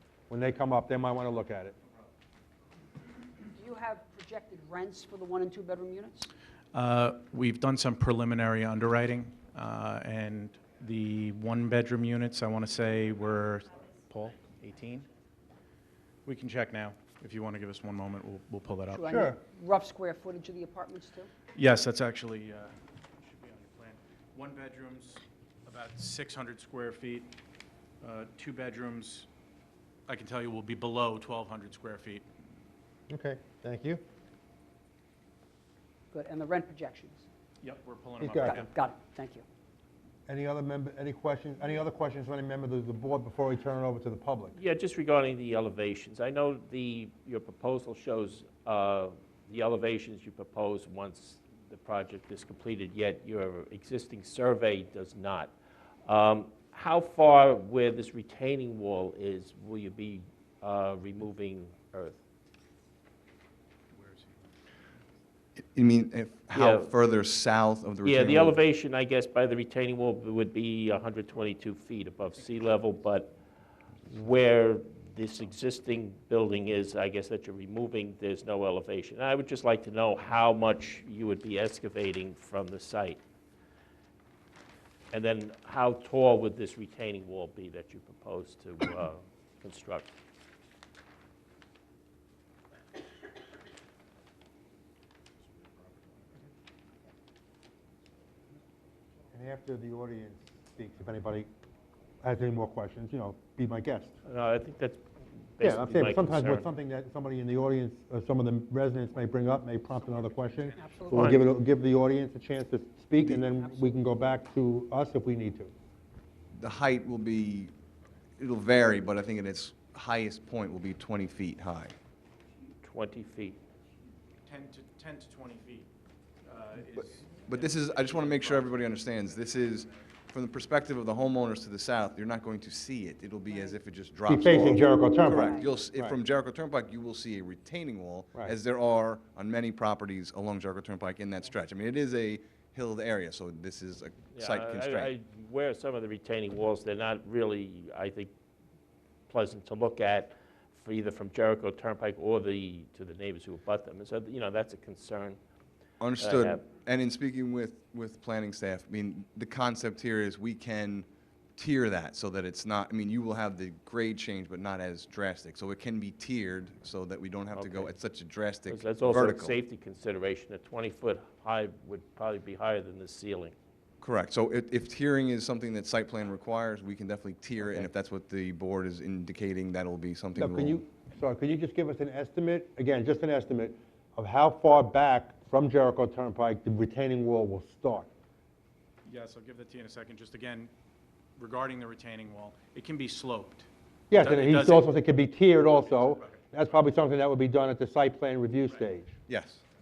When they come up, they might want to look at it. Do you have projected rents for the one and two-bedroom units? Uh, We've done some preliminary underwriting, uh, and the one-bedroom units, I want to say, were, Paul, 18? We can check now. If you want to give us one moment, we'll we'll pull that up. Should I know Sure. Rough square footage of the apartments, too? Yes, that's actually, uh, should be on your plan. One bedroom's about 600 square feet. Uh, Two bedrooms, I can tell you, will be below 1,200 square feet. Okay, thank you. Good, and the rent projections? Yep, we're pulling He's them up. got right Got Okay. it, got it, thank you. Any other member, any questions, any other questions from any member of the board before we turn it over to the public? Yeah, just regarding the elevations, I know the, your proposal shows uh, the elevations you propose once the project is completed, yet your existing survey does not. Um, How far where this retaining wall is, will you be uh, removing earth? You mean if, how Yeah. further south of the retaining Yeah, the wall? elevation, I guess, by the retaining wall would be 122 feet above sea level, but where this existing building is, I guess that you're removing, there's no elevation. And I would just like to know how much you would be excavating from the site. And then how tall would this retaining wall be that you propose to uh, construct? And after the audience speaks, if anybody has any more questions, you know, be my guest. No, I think that's Yeah, I'm basically my saying sometimes with concern. something that somebody in the audience, or some of the residents may bring up, may prompt another question. Absolutely. But We'll give it, give the audience a chance to speak, and then we can go back to us if we need to. The height will be, it'll vary, but I think at its highest point will be 20 feet high. 20 feet. 10 to, 10 to 20 feet uh, is... But this is, I just want to make sure everybody understands, this is, from the perspective of the homeowners to the south, you're not going to see it. It'll be as if it just drops Be off. facing Jericho Correct. Turnpike. You'll, s- Right. from Jericho Turnpike, you will see a retaining wall, Right. as there are on many properties along Jericho Turnpike in that stretch. I mean, it is a hilled area, so this is a Yeah, site I- constraint. I- I Where some of the retaining walls, they're not really, I think, pleasant to look at, for either from Jericho Turnpike or the, to the neighbors who abut them. And so, you know, that's a concern. have- Understood. And in speaking with, with planning staff, I mean, the concept here is we can tier that so that it's not, I mean, you will have the grade change, but not as drastic. So it can be tiered so that we don't have to go Okay. at such a drastic 'Cause That's also a vertical. safety consideration. A 20-foot high would probably be higher than the ceiling. Correct. So if, if tiering is something that site plan requires, we can definitely tier it. And if that's what the board is indicating, that'll be something Now, can we'll. you, sorry, can you just give us an estimate, again, just an estimate, of how far back from Jericho Turnpike the retaining wall will start? Yes, I'll give that to you in a second. Just again, regarding the retaining wall, it can be sloped. Yes, It and do- it he doesn't- also said it could be tiered also. That's probably something that would be done at the site plan review stage. Yes.